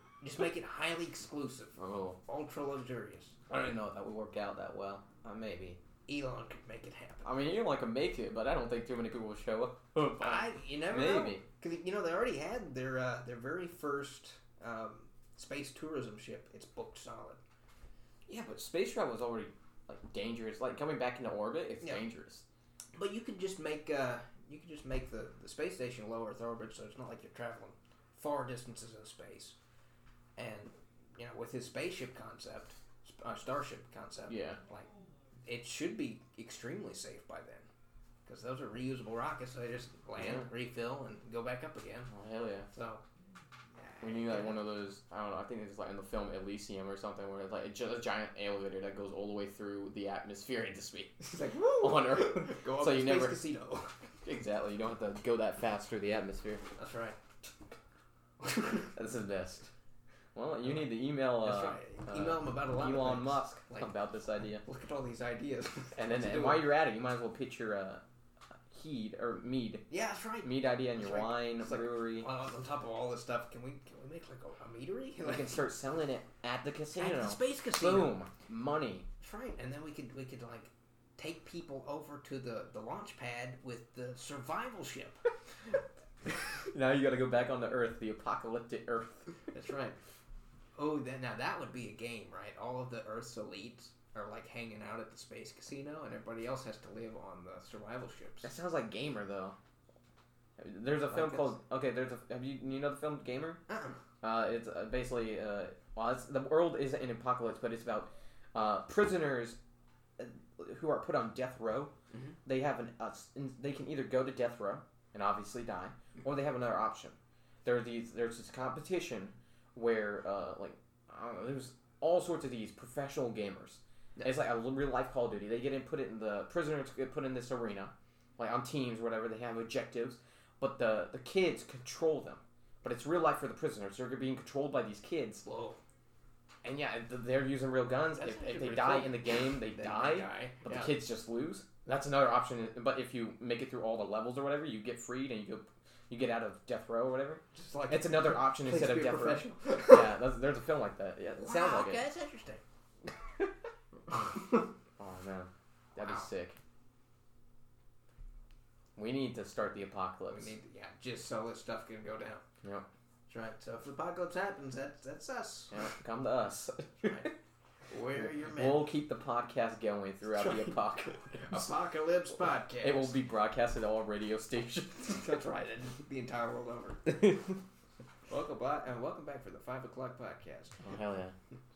Just make it highly exclusive, oh, ultra luxurious. I don't know that would work out that well. Uh, maybe. Elon could make it happen. I mean, you like can make it, but I don't think too many people will show up. I, you never know. maybe. 'Cause, you know they already had their uh, their very first um, space tourism ship. It's booked solid. Yeah, but space travel is already like dangerous. Like coming back into orbit, it's Yeah. dangerous. But you could just make uh, you could just make the, the space station low Earth orbit, so it's not like you're traveling far distances in space. And you know, with his spaceship concept, sp- uh, starship concept, Yeah. like it should be extremely safe by then, because those are reusable rockets. So they just land, Yeah. refill, and go back up again. Oh hell yeah. So We need like one of those. I don't know. I think it's like in the film Elysium or something, where it's like it's just a giant elevator that goes all the way through the atmosphere into space. It's like woo, On Earth. go up So to you space never- casino. exactly. You don't have to go that fast through the atmosphere. That's right. Uh, This is best. Well, you need to email. Uh, That's right. Email him about a lot. of Elon things. Musk Like, about this idea. look at all these ideas. And then What's he and doing? while you're at it, you might as well pitch your uh, heed or mead yeah, that's right. mead idea and your That's right. wine It's like- brewery. on, on top of all this stuff, can we can we make like a, a meadery? we can start selling it at the At casino. the space casino. Boom, money. That's right. And then we could we could like take people over to the the launch pad with the survival ship. Now you got to go back on the Earth, the apocalyptic Earth. That's right. Oh, then now that would be a game, right? All of the Earth's elites are like hanging out at the space casino, and everybody else has to live on the survival ships. That sounds like Gamer though. There's a Like film this? called okay. There's a have you you know the film Gamer? Uh-uh. Uh, it's uh, basically uh, well, it's, the world is an apocalypse, but it's about uh, prisoners uh, who are put on death row. Mhm. They have an uh, they can either go to death row and obviously die, or they have another option. There are these there's this competition where uh, like I don't know there's all sorts of these professional gamers It's like a l- real life Call of Duty. They get in, put it in the prisoners get put in this arena, like on teams or whatever. They have objectives, but the the kids control them. But it's real life for the prisoners. They're being controlled by these kids, Whoa. and yeah, th- they're using real guns. That's If, actually if they pretty die cool. in the game, they They die. But yeah. the kids just lose. That's another option. But if you make it through all the levels or whatever, you get freed and you go, you get out of death row or whatever. Just like It's another option Please instead be of a death row. professional. Yeah, that's, there's a film like that. Yeah, it sounds Wow, like okay, it. that's interesting. Oh man, that'd be Wow. sick. We need to start the we apocalypse. need, yeah, just so this stuff can go down. Yeah. That's right. So if the apocalypse happens, that's that's us. Yeah, come to us. We're your men. we'll keep the podcast going throughout the Oh, apocalypse. apocalypse podcast. It will be broadcasted all radio stations. That's right. and The entire world over. oh Welcome back, and welcome back for the five o'clock podcast. Oh, hell yeah!